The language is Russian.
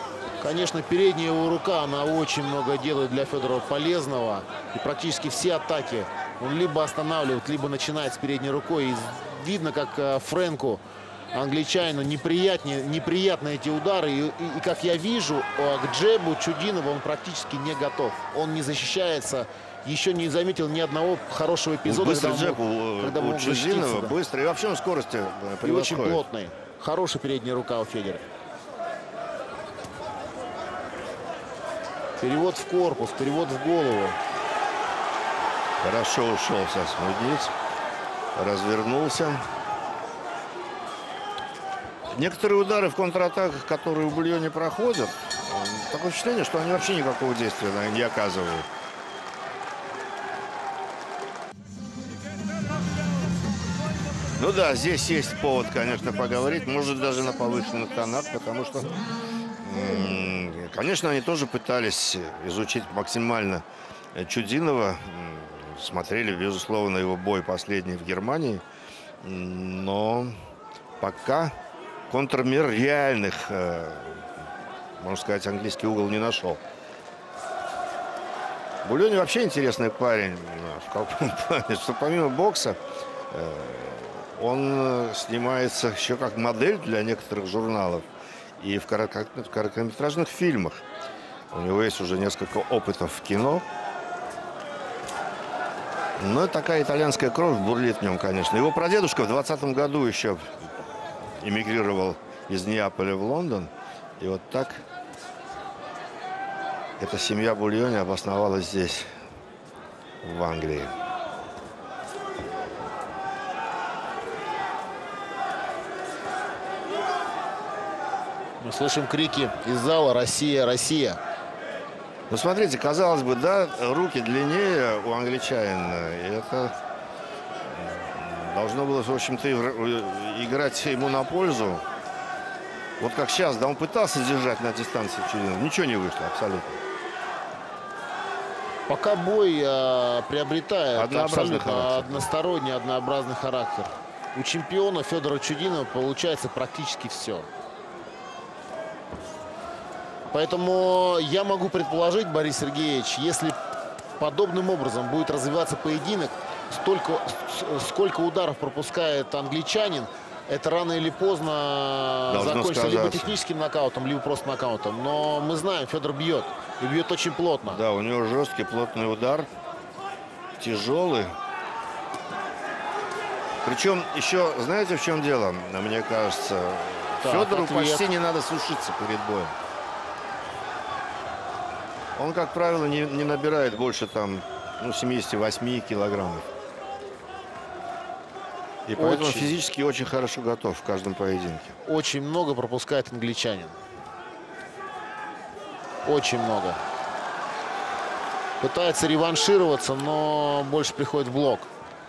Конечно, передняя его рука, она очень много делает для Федора полезного. И практически все атаки он либо останавливает, либо начинает с передней рукой. И видно, как э, Фрэнку, англичанину, неприятнее, неприятны эти удары. И, и- и как я вижу, к джебу Чудинова он практически не готов. Он не защищается. Еще не заметил ни одного хорошего эпизода. Быстрый когда джеб мог- у, когда у защититься, да. быстрый. И вообще он скорости э, И очень плотный. Хорошая передняя рука у Федора. Перевод в корпус, перевод в голову. Хорошо ушел сейчас Мудниц. Развернулся. Некоторые удары в контратаках, которые у Бульоне проходят, э, такое впечатление, что они вообще никакого действия не оказывают. Ну да, здесь есть повод, конечно, поговорить. Может, даже на повышенных тонах, потому что, конечно, они тоже пытались изучить максимально Чудинова. Смотрели, безусловно, его бой последний в Германии. Но пока контрмер реальных, э, можно сказать, английский угол не нашел. Бульони вообще интересный парень. В каком плане, что помимо бокса э, он снимается еще как модель для некоторых журналов и в короткометражных фильмах. У него есть уже несколько опытов в кино. Но такая итальянская кровь бурлит в нем, конечно. Его прадедушка в 20 году еще эмигрировал из Неаполя в Лондон. И вот так эта семья Бульони обосновалась здесь, в Англии. Мы слышим крики из зала «Россия! Россия!». Ну, смотрите, казалось бы, да, руки длиннее у англичанина. И это должно было, в общем-то, играть ему на пользу. Вот как сейчас, да, он пытался держать на дистанции Чудинов. Ничего не вышло абсолютно. Пока бой э, приобретает однообразный абсолютно односторонний, однообразный характер. У чемпиона Федора Чудинова получается практически все. Поэтому я могу предположить, Борис Сергеевич, если подобным образом будет развиваться поединок, столько, сколько ударов пропускает англичанин, это рано или поздно Должно закончится либо сказаться. техническим нокаутом, либо просто нокаутом. Но мы знаем, Федор бьет. И бьет очень плотно. Да, у него жесткий, плотный удар. Тяжелый. Причем еще, знаете, в чем дело, мне кажется? Так, Федору ответ. почти не надо сушиться перед боем. Он, как правило, не, не набирает больше там ну, 78 килограммов. И поэтому Очень. физически очень хорошо готов в каждом поединке. Очень много пропускает англичанин. Очень много. Пытается реваншироваться, но больше приходит в блок.